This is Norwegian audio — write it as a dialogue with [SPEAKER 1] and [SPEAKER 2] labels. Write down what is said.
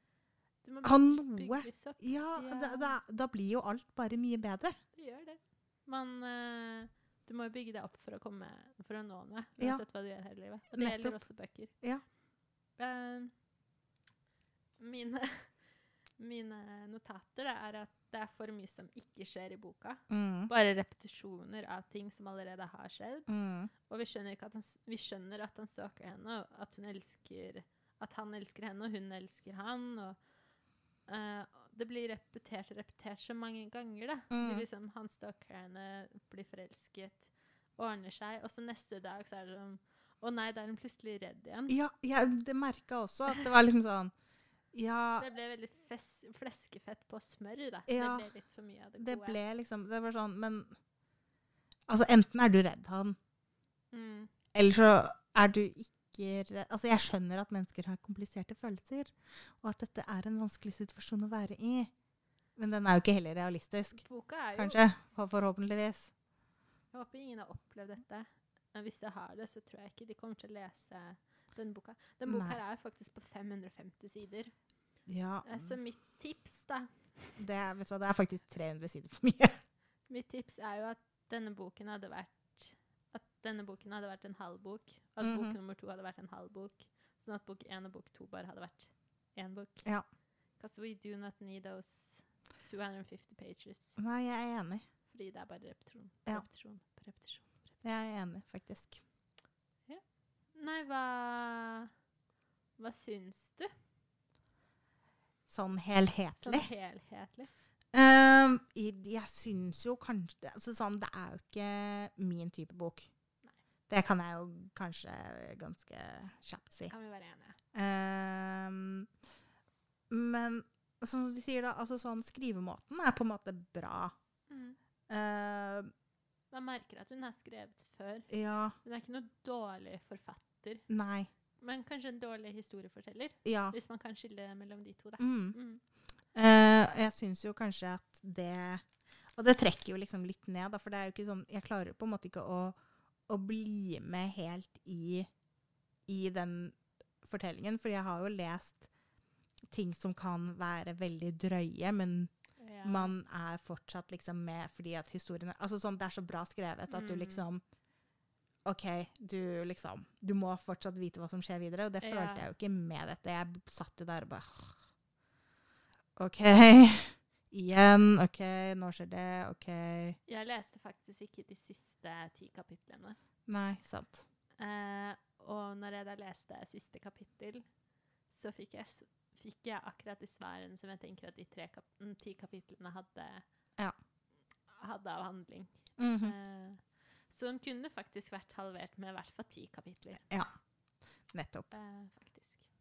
[SPEAKER 1] Du må
[SPEAKER 2] ha noe
[SPEAKER 1] bygges opp.
[SPEAKER 2] Ja,
[SPEAKER 1] Ja.
[SPEAKER 2] Da, da, da blir jo alt bare mye bedre.
[SPEAKER 1] Du gjør det. Man, eh, du må jo bygge deg opp for å, komme, for å nå noe.
[SPEAKER 2] Ja.
[SPEAKER 1] Uansett hva du gjør her i livet. Og det gjelder
[SPEAKER 2] Nettopp.
[SPEAKER 1] også bøker.
[SPEAKER 2] Ja.
[SPEAKER 1] Eh, mine, mine notater da, er at det er for mye som ikke skjer i boka.
[SPEAKER 2] Mm.
[SPEAKER 1] Bare repetisjoner av ting som allerede har skjedd.
[SPEAKER 2] Mm.
[SPEAKER 1] Og vi skjønner, ikke at han, s- vi skjønner at han stalker henne, og at hun elsker At han elsker henne, og hun elsker han. Og, eh, det blir repetert og repetert så mange ganger. da. Det
[SPEAKER 2] Mm.
[SPEAKER 1] er liksom, han stalker henne, blir forelsket, ordner seg, og så neste dag så er det sånn Å nei, da er hun plutselig redd igjen.
[SPEAKER 2] Ja, jeg det merka også at det var liksom sånn Ja,
[SPEAKER 1] Det ble veldig fes fleskefett på smør. da.
[SPEAKER 2] Ja.
[SPEAKER 1] Det ble litt for mye av det gode.
[SPEAKER 2] det ble liksom Det var sånn, men Altså, enten er du redd han,
[SPEAKER 1] mm.
[SPEAKER 2] eller så er du ikke redd Altså, jeg skjønner at mennesker har kompliserte følelser, og at dette er en vanskelig situasjon å være i, men den er jo ikke heller realistisk.
[SPEAKER 1] Boka er jo
[SPEAKER 2] Kanskje. for- Forhåpentligvis.
[SPEAKER 1] Jeg håper ingen har opplevd dette. Men hvis de har det, så tror jeg ikke de kommer til å lese den boka. Den boka
[SPEAKER 2] Nei. Ah.
[SPEAKER 1] her er faktisk på 550 sider.
[SPEAKER 2] Ja, mm,
[SPEAKER 1] Eh, Så mitt tips, da
[SPEAKER 2] det, er- vet du hva, det er faktisk 300 sider for mye.
[SPEAKER 1] Mitt tips er jo at denne boken hadde vært At denne boken hadde vært en halv bok. At
[SPEAKER 2] Mhm.
[SPEAKER 1] bok nummer to hadde vært en halv bok. Sånn at bok én og bok to bare hadde vært én bok.
[SPEAKER 2] Ja.
[SPEAKER 1] Because we do not need those 250 pages.
[SPEAKER 2] Nei, jeg er enig.
[SPEAKER 1] Fordi det er bare repetisjon.
[SPEAKER 2] Ja.
[SPEAKER 1] Repetisjon. repetisjon.
[SPEAKER 2] Jeg er enig, faktisk.
[SPEAKER 1] Nei, hva Hva syns du?
[SPEAKER 2] Sånn
[SPEAKER 1] Sånn
[SPEAKER 2] helhetlig.
[SPEAKER 1] helhetlig.
[SPEAKER 2] Ehm, i- jeg syns jo kanskje altså sånn, Det er jo ikke min type bok.
[SPEAKER 1] Nei.
[SPEAKER 2] Det kan jeg jo kanskje ganske kjapt si.
[SPEAKER 1] Kan vi være
[SPEAKER 2] Ehm,
[SPEAKER 1] enige?
[SPEAKER 2] men som de sier, da, altså sånn skrivemåten er på en måte bra.
[SPEAKER 1] Mm.
[SPEAKER 2] Ehm,
[SPEAKER 1] Man merker at hun har skrevet før.
[SPEAKER 2] ja,
[SPEAKER 1] Hun er ikke noe dårlig forfatter,
[SPEAKER 2] nei,
[SPEAKER 1] men kanskje en dårlig historieforteller.
[SPEAKER 2] ja.
[SPEAKER 1] Hvis man kan skille mellom de to, da.
[SPEAKER 2] Mm.
[SPEAKER 1] Mm.
[SPEAKER 2] Eh, og jeg syns jo kanskje at det Og det trekker jo liksom litt ned, da, for det er jo ikke sånn Jeg klarer på en måte ikke å, å bli med helt i, i den fortellingen, for jeg har jo lest ting som kan være veldig drøye, men
[SPEAKER 1] Ja.
[SPEAKER 2] man er fortsatt liksom med fordi at historien er- Altså sånn, det er så bra skrevet at du
[SPEAKER 1] Mm.
[SPEAKER 2] liksom OK, du liksom Du må fortsatt vite hva som skjer videre, og det
[SPEAKER 1] Ja.
[SPEAKER 2] følte jeg jo ikke med dette. Jeg b- satt jo der og bare «Åh, OK. Igjen. OK, nå skjer det. OK.
[SPEAKER 1] Jeg leste faktisk ikke de siste ti kapitlene.
[SPEAKER 2] Nei, sant.
[SPEAKER 1] Eh, og når jeg da leste siste kapittel, så fikk jeg, s- fikk jeg akkurat de svarene som jeg tenker at de tre kap mm, ti kapitlene hadde,
[SPEAKER 2] Ja.
[SPEAKER 1] hadde av handling.
[SPEAKER 2] Mhm,
[SPEAKER 1] Eh, så den kunne faktisk vært halvert med i hvert fall ti kapitler.
[SPEAKER 2] Nettopp.
[SPEAKER 1] Eh, faktisk.